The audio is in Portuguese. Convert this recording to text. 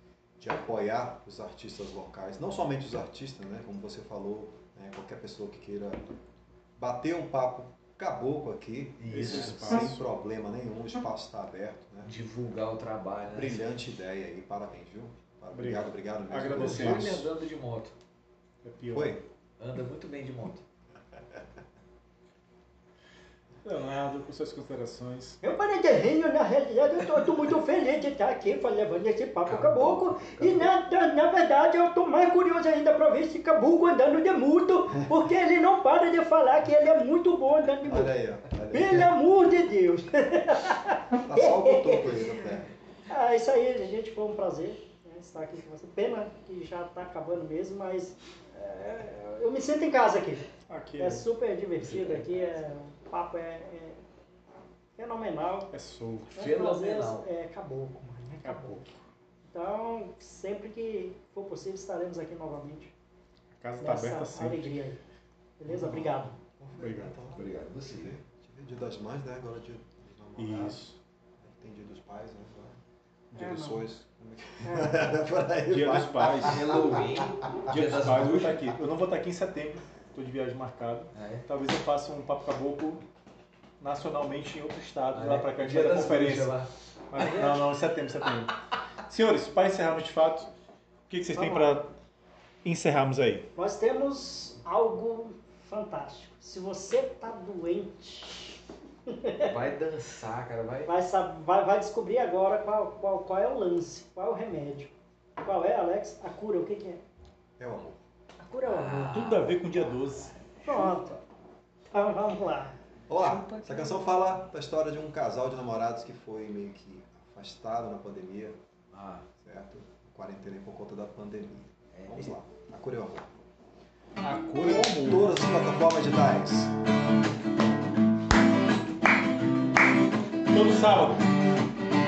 de apoiar os artistas locais, não somente os artistas, né? como você falou, né? qualquer pessoa que queira bater um papo caboclo aqui, Isso. né? sem problema nenhum, o espaço está aberto. Né? Divulgar o trabalho. Né? Brilhante ideia aí, parabéns, viu? Obrigado. Obrigado, obrigado mesmo. O Agradecemos. Júlio é Obrigado. um andando de moto. É pior. Foi? Anda muito bem de moto. Leonardo, com suas considerações. Meu paredeirinho, na realidade, eu tô, tô muito feliz de estar aqui fa- levando esse papo caboclo. E na, na, na verdade, eu tô mais curioso ainda pra ver esse caboclo andando de multo, porque ele não para de falar que ele é muito bom andando de Olha multo. aí, ó. Olha aí. Pelo amor de Deus! Tá só o topo aí no pé. Ah, isso aí, gente, foi um prazer né, estar aqui com você. Pena que já tá acabando mesmo, mas é, eu me sinto em casa aqui. Aqui É é, super divertido aqui, é, o papo é, é fenomenal. é solto. um Fenomenal. É, caboclo, mano, é caboclo. Acabou. Então, sempre que for possível, estaremos aqui novamente. A casa É tá aberta nessa sempre. alegria aí. Beleza? Obrigado. Obrigado. Obrigado a você. né? Tive dia das mães, né? Agora dia dos namorados. Isso. Tem dia dos pais, né? Dia É, dos não. sonhos. Como é que É, é? Por aí, Dia vai. dos pais. Halloween. Dia dos das pais, eu vou Bruxas. estar aqui. Eu não vou estar aqui em setembro, estou de viagem marcada. Ah, é? Talvez eu faça um papo caboclo nacionalmente em outro estado, Ah, de lá é? pra cá, a gente Dia vai dar das conferência. Bruxas lá. Mas- não, não, em setembro, setembro. Senhores, para encerrarmos de fato, o que, que vocês têm Vamos para encerrarmos aí? Nós temos algo fantástico. Se você tá doente, Vai dançar, cara. Vai. vai, sab- vai, vai descobrir agora qual, qual, qual é o lance, qual é o remédio. Qual é, Alex? A cura, o que, que é? É o amor. A cura é o amor. Tudo a ver com o dia 12. Pronto. Então vamos lá. Olá! Essa canção fala da história de um casal de namorados que foi meio que afastado na pandemia, Ah, certo? Quarentena aí por conta da pandemia. é. Vamos lá. A cura é o amor. A cor é o amor. Todas as plataformas digitais. Todo sábado.